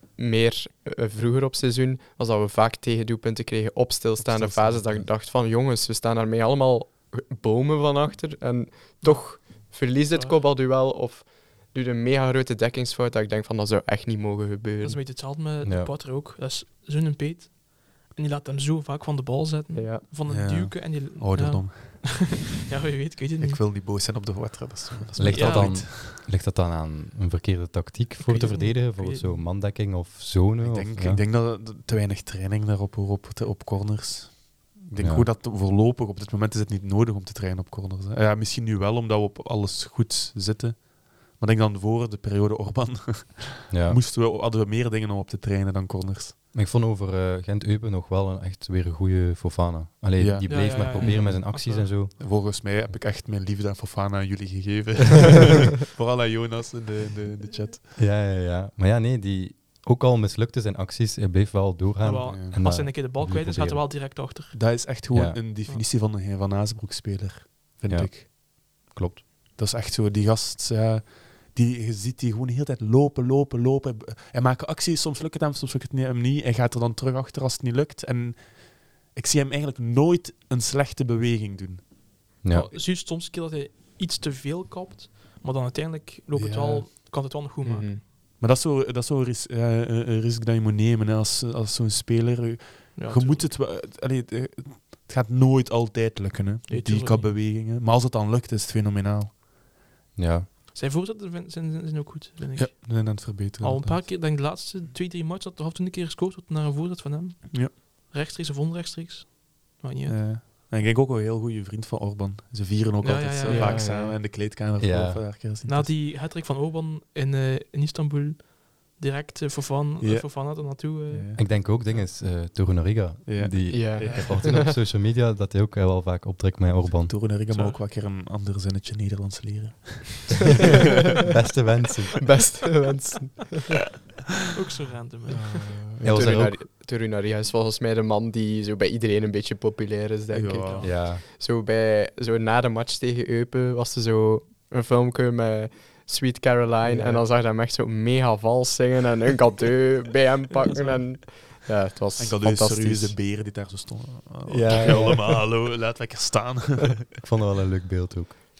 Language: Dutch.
meer eh, vroeger op het seizoen, was dat we vaak tegendoelpunten kregen op stilstaande Op stilstaande, fases. Dat ja. ik dacht van, jongens, we staan daarmee allemaal bomen van achter en toch verlies dit Ja. kopbalduel of doet een mega grote dekkingsfout dat ik denk van, dat zou echt niet mogen Dat is een gebeuren. beetje hetzelfde met Ja. de Potter ook. Dat is zo'n peet. En die laat hem zo vaak van de bal zetten. Ja. Van een Ja. duwke. En die, Ouderdom. Ja, ja, wie weet, ik weet het niet. Ik wil niet boos zijn op de wedstrijd. dat is- dat is Ligt, Ja. dat dan, niet. ligt dat dan aan een verkeerde tactiek voor weet te het niet. verdedigen? Ik Voor weet het zo'n mandekking of zone? Ik of- denk, ja. ik denk dat er te weinig training daarop hoor, op, op corners. Ik denk Ja. gewoon dat voorlopig op dit moment is het niet nodig om te trainen op corners. hè. Ja, misschien nu wel, omdat we op alles goed zitten. Maar ik denk dan voor de periode Orban Ja. moesten we, hadden we meer dingen om op te trainen dan corners. Maar ik vond over eh, Gent-Eupen nog wel een, echt weer een goede Fofana. Allee, Ja. die Ja, bleef ja, maar ja, ja. proberen met zijn acties en zo. Volgens mij heb ik echt mijn liefde aan Fofana aan jullie gegeven. Vooral aan Jonas in de, in de, in de chat. Ja, ja, ja. Maar ja, nee, die ook al mislukte zijn acties, hij bleef wel doorgaan. Maar wel, ja. En als dat- hij een keer de bal Moet kwijt is, gaat hij proberen. wel direct achter. Dat is echt gewoon Ja. een definitie van een Van Azenbroek-speler, vind Ja. ik. Klopt. Dat is echt zo, die gast, ja, die, je ziet die gewoon de hele tijd lopen, lopen, lopen. Hij maakt acties, soms lukt het hem, soms lukt het niet- hem niet. Hij gaat er dan terug achter als het niet lukt. En ik zie hem eigenlijk nooit een slechte beweging doen. Ja. Maar Zie je soms een keer dat hij iets te veel kapt. Maar dan uiteindelijk loopt het Ja. wel, kan het wel nog goed maken. Mhm. Maar dat is zo'n dat is zo ris eh, een- een risico dat je moet nemen hè, als, als zo'n speler. Ja, je moet tuurlijk. het, wel- het- allee, het, eh, het gaat nooit altijd lukken, hè, die tuurlijk kapbewegingen. Maar als het dan lukt, is het fenomenaal. ja. Zijn voorzetten vind- zijn, zijn, zijn ook goed, vind ik. Ja, we zijn aan het verbeteren. Al een paar inderdaad. keer, denk ik, de laatste twee, drie matches dat de half toen een keer gescoord wordt naar een voorzet van hem. Ja. Rechtstreeks of onrechtstreeks. Maar niet. uit. Ja. Eh, En ik denk ook wel een heel goede vriend van Orban. Ze vieren ook Ja, altijd ja, zo ja, ja. vaak Ja, ja. samen in de kleedkamer. Ja. Of, eh, ergens in Na het- die hattrick van Orban in, eh, in Istanbul, direct eh, voor Fofana Ja. yeah. er naartoe. eh. Ja. Ik denk ook, ding is, eh Torunariga. Ja. Die, Ja. Ik heb al gezien op social media dat hij ook eh, wel vaak optrekt met Orban. Toen herinner ik me Zo. ook wel een keer een ander zinnetje Nederlands leren. Beste wensen. Oh. Beste wensen. Ook zo random. hè. Eh, Hij was daar ook. Torunaria is volgens mij de man die zo bij iedereen een beetje populair is, denk Ja. ik. Ja. Zo, bij, zo na de match tegen Eupen was er zo een filmpje met Sweet Caroline. Ja. En dan zag je hem echt zo mega vals zingen en een cadeau bij hem pakken. En, ja, het was En dat is fantastisch. serieus de beren die daar zo stonden. Oh, Ja, ja, ja. allemaal, hallo, laat lekker staan. Ik vond dat wel een leuk beeld ook.